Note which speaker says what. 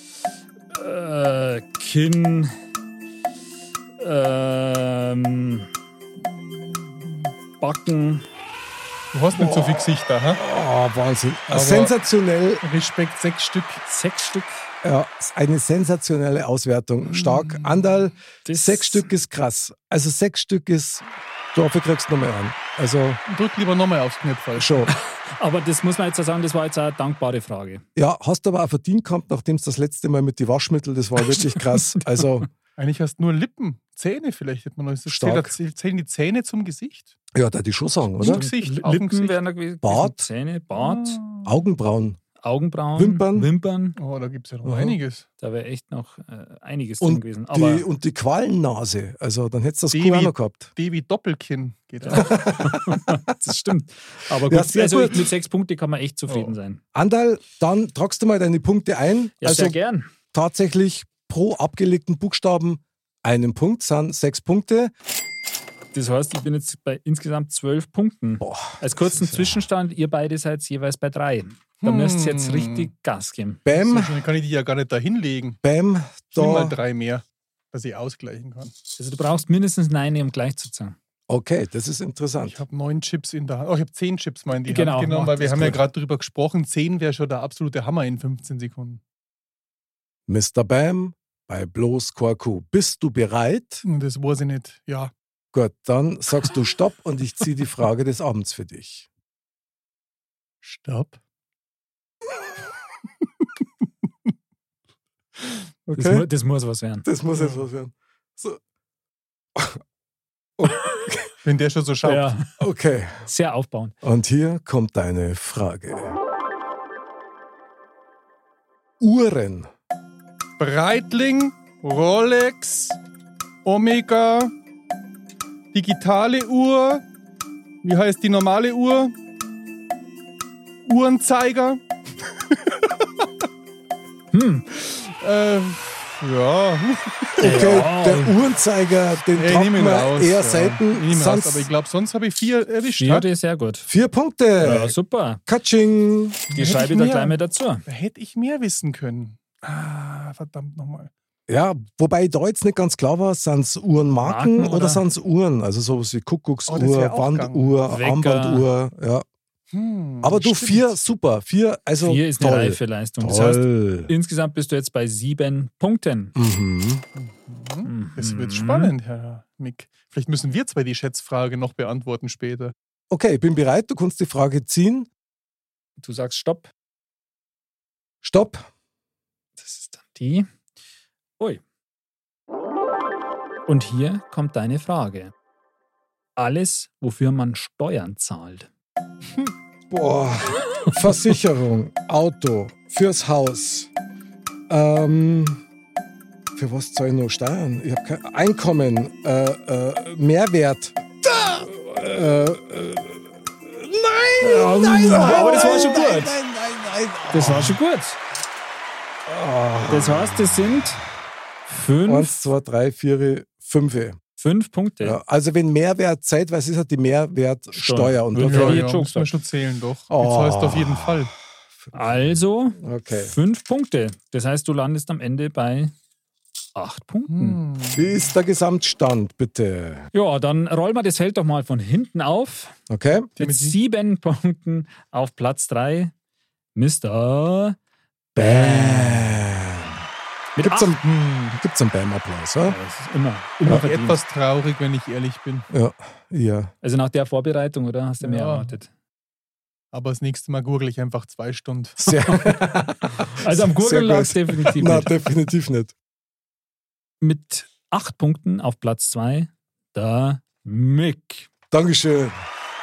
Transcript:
Speaker 1: äh, Kinn, ähm, Backen.
Speaker 2: Du hast nicht so viel Gesichter, hä?
Speaker 3: Oh, Wahnsinn.
Speaker 2: Aber-
Speaker 3: Sensationell
Speaker 2: Respekt, sechs Stück.
Speaker 1: Sechs Stück.
Speaker 3: Ja, ist eine sensationelle Auswertung. Stark.
Speaker 2: Mhm.
Speaker 3: Andal,
Speaker 1: Das-
Speaker 3: sechs Stück ist krass. Also sechs Stück ist, dafür kriegst du nochmal an. Also
Speaker 2: Drück lieber nochmal aufs Knöpfel.
Speaker 3: schon.
Speaker 1: Aber das muss man jetzt auch sagen, das war jetzt auch eine dankbare Frage.
Speaker 3: Ja, hast aber auch verdient gehabt, nachdem es das letzte Mal mit die Waschmittel, das war wirklich krass. Also
Speaker 2: Eigentlich hast du nur Lippen, Zähne vielleicht. Hätte man noch.
Speaker 3: Stark.
Speaker 2: Zählen, zählen die Zähne zum Gesicht?
Speaker 3: ja, da die schon sagen,
Speaker 2: Zum
Speaker 3: oder?
Speaker 2: Gesicht,
Speaker 1: L-
Speaker 2: auf dem
Speaker 1: Lippen
Speaker 2: Gesicht.
Speaker 1: wären da gewesen.
Speaker 3: Bart.
Speaker 1: Zähne, Bart,
Speaker 3: Ah. Augenbrauen.
Speaker 1: Augenbrauen,
Speaker 3: Wimpern.
Speaker 1: Wimpern.
Speaker 2: Oh, da gibt es ja noch
Speaker 3: Aha.
Speaker 2: einiges.
Speaker 1: Da wäre echt noch äh, einiges drin
Speaker 3: Und
Speaker 1: gewesen. Aber
Speaker 3: die, und die Qualennase. Also dann hättest du das
Speaker 2: Die
Speaker 3: Kuh auch
Speaker 2: wie-
Speaker 3: noch gehabt.
Speaker 2: D wie Doppelkinn geht auch.
Speaker 1: das stimmt. Aber
Speaker 3: Ja,
Speaker 1: gut, Oh.
Speaker 3: sehr
Speaker 1: also
Speaker 3: gut.
Speaker 1: mit sechs Punkten kann man echt zufrieden sein.
Speaker 3: Andal, dann tragst du mal deine Punkte ein.
Speaker 1: Ja,
Speaker 3: also
Speaker 1: sehr gern.
Speaker 3: tatsächlich pro abgelegten Buchstaben einen Punkt, sind sechs Punkte.
Speaker 1: Das heißt, ich bin jetzt bei insgesamt zwölf Punkten.
Speaker 3: Boah,
Speaker 1: Als kurzen
Speaker 3: das ist ja-
Speaker 1: Zwischenstand, ihr beide seid jeweils bei drei. Da
Speaker 2: Hm.
Speaker 1: müsst ihr jetzt richtig Gas geben.
Speaker 3: Bäm.
Speaker 2: Dann kann ich die ja gar nicht da hinlegen.
Speaker 3: Bam,
Speaker 2: Ich nehme mal
Speaker 3: da.
Speaker 2: drei mehr, dass ich ausgleichen kann.
Speaker 1: Also du brauchst mindestens neun, um gleich zu zahlen.
Speaker 3: Okay, das ist interessant.
Speaker 2: Ich habe neun Chips in der Hand. Oh, ich habe zehn Chips mal in die
Speaker 1: Genau,
Speaker 2: Hand genommen,
Speaker 1: mach
Speaker 2: weil wir
Speaker 1: das
Speaker 2: haben ja
Speaker 1: gut.
Speaker 2: gerade drüber gesprochen. Zehn wäre schon der absolute Hammer in 15 Sekunden.
Speaker 3: Mr. Bam bei bloß Korku. Bist du bereit?
Speaker 2: Hm, Das weiß ich nicht. Ja.
Speaker 3: Gut, dann sagst du Stopp und ich ziehe die Frage des Abends für dich.
Speaker 2: Stopp.
Speaker 1: Das, mu das muss was werden.
Speaker 3: Das muss jetzt was werden.
Speaker 2: Wenn der schon so schaut.
Speaker 1: Ja,
Speaker 3: Okay,
Speaker 1: sehr aufbauend.
Speaker 3: und hier kommt deine Frage. Uhren.
Speaker 2: Breitling, Rolex, Omega, digitale Uhr. Wie heißt die normale Uhr? Uhrenzeiger.
Speaker 1: Hm.
Speaker 2: Äh, ja.
Speaker 3: Okay,
Speaker 1: Ja.
Speaker 3: der Uhrenzeiger, den
Speaker 2: Ich
Speaker 3: tragt
Speaker 2: nehme
Speaker 3: man
Speaker 2: ihn raus.
Speaker 3: eher
Speaker 2: ja. Ich
Speaker 3: selten.
Speaker 2: nehme ihn raus,
Speaker 3: Sonst
Speaker 2: aber ich glaube, sonst habe ich vier erwischt.
Speaker 1: Ja,
Speaker 2: Hätte
Speaker 1: das ist sehr gut.
Speaker 3: vier Punkte.
Speaker 1: Ja, super.
Speaker 3: Katsching.
Speaker 1: Die
Speaker 2: Hätte
Speaker 1: schreibe
Speaker 2: ich
Speaker 1: ich da
Speaker 2: mir-
Speaker 1: gleich mal dazu.
Speaker 2: hätte ich mehr wissen können. Ah, verdammt nochmal.
Speaker 3: Ja, wobei da jetzt nicht ganz klar war, sind es Uhrenmarken
Speaker 1: Marken,
Speaker 3: oder,
Speaker 1: oder?
Speaker 3: sind es Uhren? Also sowas wie
Speaker 2: Oh, das
Speaker 3: Kuckucksuhr,
Speaker 2: wär auch
Speaker 3: Wanduhr,
Speaker 1: gegangen.
Speaker 3: Armbanduhr. Ja.
Speaker 2: Hm,
Speaker 3: Aber du,
Speaker 2: stimmt.
Speaker 3: vier, super. Vier, also
Speaker 1: Hier ist
Speaker 3: toll.
Speaker 1: eine reife Leistung. Das heißt,
Speaker 3: Toll.
Speaker 1: insgesamt bist du jetzt bei sieben Punkten.
Speaker 3: Mhm.
Speaker 2: Das wird
Speaker 1: Mhm.
Speaker 2: spannend, Herr Technik. Vielleicht müssen wir zwei die Schätzfrage noch beantworten später.
Speaker 3: Okay, ich bin bereit. Du kannst die Frage ziehen.
Speaker 1: Du sagst Stopp.
Speaker 3: Stopp.
Speaker 1: Das ist dann die. Ui. Und hier kommt deine Frage. Alles, wofür man Steuern zahlt.
Speaker 3: Boah. Oh, Versicherung, Auto, fürs Haus. Ähm, für was zahle ich noch Steuern? Ich hab kein Einkommen, äh, äh, Mehrwert. Äh, äh,
Speaker 4: Nein, nein,
Speaker 1: Aber das war
Speaker 3: nein,
Speaker 1: schon gut.
Speaker 3: Nein, nein, nein.
Speaker 1: Das war schon gut. Das heißt, das sind fünf,
Speaker 3: Eins, zwei, drei, vier, fünf.
Speaker 1: fünf Punkte.
Speaker 3: Ja, also wenn Mehrwert zeitweise ist, hat die Mehrwertsteuer. Und
Speaker 1: Ja,
Speaker 3: okay.
Speaker 1: hätte ich jetzt schon
Speaker 2: muss man
Speaker 1: gesagt.
Speaker 2: schon zählen, doch.
Speaker 3: Oh.
Speaker 2: Jetzt heißt auf jeden Fall.
Speaker 1: Also
Speaker 3: okay.
Speaker 1: fünf Punkte. Das heißt, du landest am Ende bei acht Punkten.
Speaker 2: Hm.
Speaker 3: Wie ist der Gesamtstand, bitte?
Speaker 1: Ja, dann rollen wir das Feld doch mal von hinten auf.
Speaker 3: Okay?
Speaker 1: Mit sieben Punkten auf Platz drei. Mr.
Speaker 3: Bam.
Speaker 1: Mit
Speaker 3: Gibt's
Speaker 1: acht.
Speaker 3: einen, gibt's einen Bam-Applaus, oder?
Speaker 1: Ja, das ist immer, immer verdient.
Speaker 2: Etwas traurig, wenn ich ehrlich bin.
Speaker 3: Ja. ja.
Speaker 1: Also nach der Vorbereitung, oder? Hast du mehr
Speaker 2: Ja.
Speaker 1: erwartet?
Speaker 2: Aber das nächste Mal gurgle ich einfach zwei Stunden.
Speaker 3: Sehr,
Speaker 1: Also am
Speaker 3: Sehr
Speaker 1: Gurgeln
Speaker 3: gut.
Speaker 1: lag es definitiv
Speaker 3: na,
Speaker 1: nicht.
Speaker 3: definitiv nicht.
Speaker 1: Mit acht Punkten auf Platz zwei. der Mick.
Speaker 3: Dankeschön.